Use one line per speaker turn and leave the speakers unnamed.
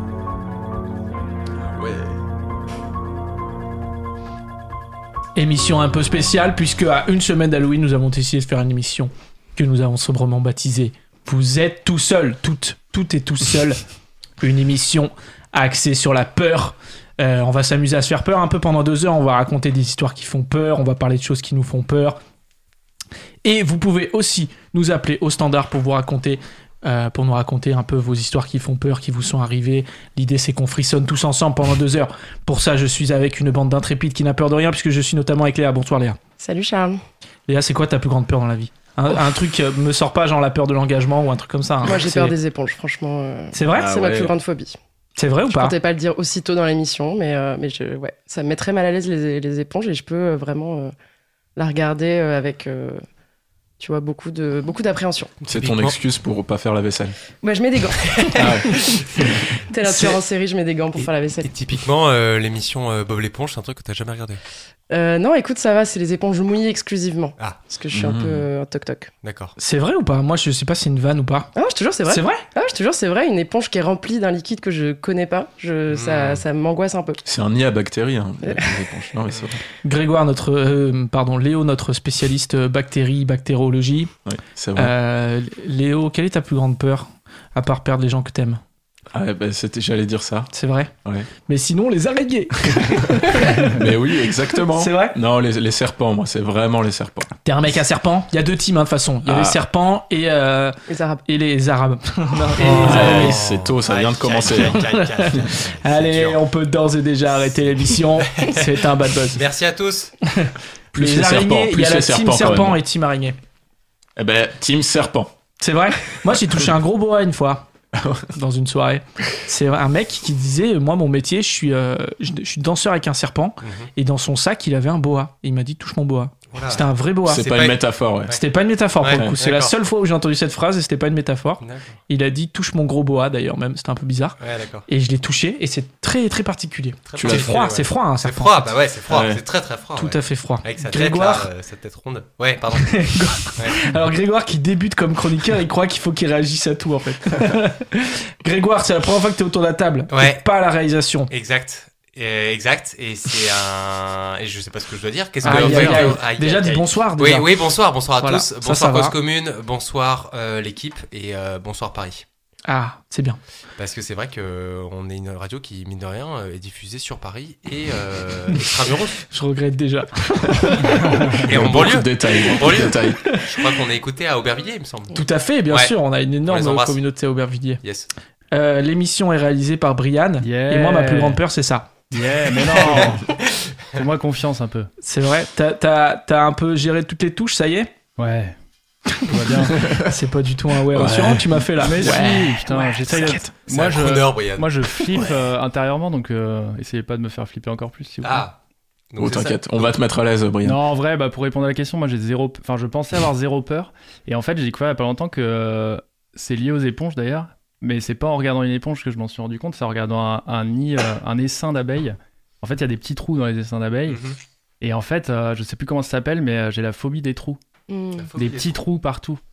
Ouais.
Émission un peu spéciale, puisque à une semaine d'Halloween, nous avons décidé de faire une émission que nous avons sobrement baptisée Vous êtes tout seul, toutes, toutes et tout seul. une émission axée sur la peur. Euh, on va s'amuser à se faire peur un peu pendant deux heures. On va raconter des histoires qui font peur. On va parler de choses qui nous font peur. Et vous pouvez aussi nous appeler au standard pour vous raconter, euh, pour nous raconter un peu vos histoires qui font peur, qui vous sont arrivées. L'idée, c'est qu'on frissonne tous ensemble pendant deux heures. Pour ça, je suis avec une bande d'intrépides qui n'a peur de rien, puisque je suis notamment avec Léa. Bonsoir Léa.
Salut Charles.
Léa, c'est quoi ta plus grande peur dans la vie un, un truc euh, me sort pas, genre la peur de l'engagement ou un truc comme ça. hein.
Moi j'ai
C'est-
peur des éponges, franchement. euh,
C'est vrai
Ah
c'est ma
ouais.
plus grande phobie.
C'est vrai ou
Je
pas
comptais pas le dire aussitôt dans l'émission, mais, euh, mais je, ouais, ça me met très mal à l'aise les, les éponges et je peux euh, vraiment euh, la regarder euh, avec, euh, tu vois, beaucoup de beaucoup d'appréhension.
C'est ton excuse pour pas faire la vaisselle.
Moi je mets des gants.
Ah ouais.
Tel un
C'est-
tueur en série, je mets des gants pour faire la vaisselle.
Et typiquement, euh, l'émission euh, Bob l'éponge, c'est un truc que t'as jamais regardé.
Euh, non, écoute, ça va, c'est les éponges mouillées exclusivement.
Ah.
Parce que je suis un
Mhm.
peu euh, toc toc.
D'accord.
C'est vrai ou pas Moi, je sais pas si c'est une vanne ou pas.
Ah, je te jure, c'est vrai.
C'est vrai
Ah, je te jure, c'est vrai. Une éponge qui est remplie d'un liquide que je connais pas, je, ça,
Mhm.
ça m'angoisse un peu.
C'est un nid à bactéries. hein, les éponges. Non, mais c'est vrai.
Grégoire, notre. euh, pardon, Léo, notre spécialiste euh, bactéries, bactérologie.
Ouais, c'est vrai.
Euh, Léo, quelle est ta plus grande peur À part perdre les gens que t'aimes.
Ah, ouais, bah, c'était- J'allais dire ça.
C'est vrai
Ouais.
Mais sinon, les araignées
Mais oui, exactement.
C'est vrai
Non, les, les serpents, moi, c'est vraiment les serpents.
T'es un mec à serpent Il y a deux teams, hein, de toute façon. Il y a
Ah.
les serpents et, euh,
Les arabes.
et les arabes. Non, Ah, et les
Oh.
araignées.
Ouais, c'est tôt, ça vient de commencer.
Allez,
dur.
on peut d'ores et déjà arrêter l'émission. c'est un bad buzz.
Merci à tous.
Plus
les
les
araignées,
serpents,
il y
plus
a la
les
team
serpents, quand
serpent
même.
et team araignée.
Eh ben, team serpent.
C'est vrai Moi, j'ai touché un gros boa une fois. Dans une soirée, c'est un mec qui disait euh, Moi, mon métier, je suis, euh, je, je suis danseur avec un serpent.
Mhm.
Et dans son sac, il avait un boa. Et il m'a dit Touche mon boa.
Voilà.
C'était un vrai boa.
Ah. C'est
C'est
pas
pas-
une métaphore, ouais.
C'était pas une métaphore pour
Ouais,
le coup. C'est la
d'accord.
seule fois où j'ai entendu cette phrase et c'était pas une métaphore.
D'accord.
Il a dit touche mon gros boa d'ailleurs même, c'était un peu bizarre.
Ouais, d'accord.
Et je l'ai touché et c'est très très particulier.
Très
C'est
Tu l'as
particulier,
froid,
ouais.
c'est froid hein, un
C'est
serpent.
froid, bah ouais, c'est froid.
Ouais.
C'est très très froid.
Tout
ouais.
à fait froid.
Avec sa tête,
Grégoire,
là, euh, sa tête ronde. Ouais, pardon.
alors Grégoire qui débute comme chroniqueur, il croit qu'il faut qu'il réagisse à tout en fait. Grégoire, c'est la première fois que t'es autour de la table.
Ouais.
T'es Pas à la réalisation.
Exact. Euh, exact. Et c'est un. Et je sais pas ce que je dois dire. Qu'est-ce que Ah,
Aïe,
Enfin,
aïe, aïe.
aïe,
Déjà
aïe,
dis
aïe.
bonsoir.
Oui,
Déjà.
oui, bonsoir, bonsoir à
Voilà.
tous.
Ça,
Bonsoir
ça va.
Cause Commune, bonsoir euh, l'équipe et euh, bonsoir Paris.
Ah, c'est bien.
Parce que c'est vrai que euh, on est une radio qui, mine de rien, euh, est diffusée sur Paris et euh, extramuros.
Je regrette déjà.
et en
Beaucoup de
banlieue.
détails.
En
beaucoup de
banlieue.
détails.
Je crois qu'on est écouté à Aubervilliers, il me semble.
Tout à fait, bien
Ouais.
sûr, on a une
les
énorme
embrasse.
communauté à Aubervilliers.
Yes.
Euh, L'émission est réalisée par Brian.
Yeah.
Et moi, ma plus grande peur, c'est ça.
Yeah, mais non Fais-moi confiance un peu.
C'est vrai. T'as- T'as t'as un peu géré toutes les touches, ça y est
Ouais. Tout va bien.
C'est pas du tout un ouais,
Ouais.
rassurant, tu m'as fait là.
Mais si, putain,
ouais,
j'essaye de-
t'inquiète.
C'est
Moi,
un
je-
crooner, Brian.
Moi, je flippe euh, intérieurement, donc euh, essayez pas de me faire flipper encore plus, si vous plaît.
Ah. Donc
Oh,
c'est ça.
t'inquiète, on va te mettre à l'aise, Brian.
Non, en vrai, bah, pour répondre à la question, moi j'ai zéro. pe- Enfin, je pensais avoir zéro peur. Et en fait, j'ai découvert il y a pas longtemps que euh, c'est lié aux éponges d'ailleurs. Mais c'est pas en regardant une éponge que je m'en suis rendu compte, c'est en regardant un, un nid, euh, un essaim d'abeilles. En fait, il y a des petits trous dans les essaims d'abeilles.
Mhm.
Et en fait, euh, je sais plus comment ça s'appelle, mais euh, j'ai la phobie des trous.
Mhm.
La phobie
Des petits trous partout.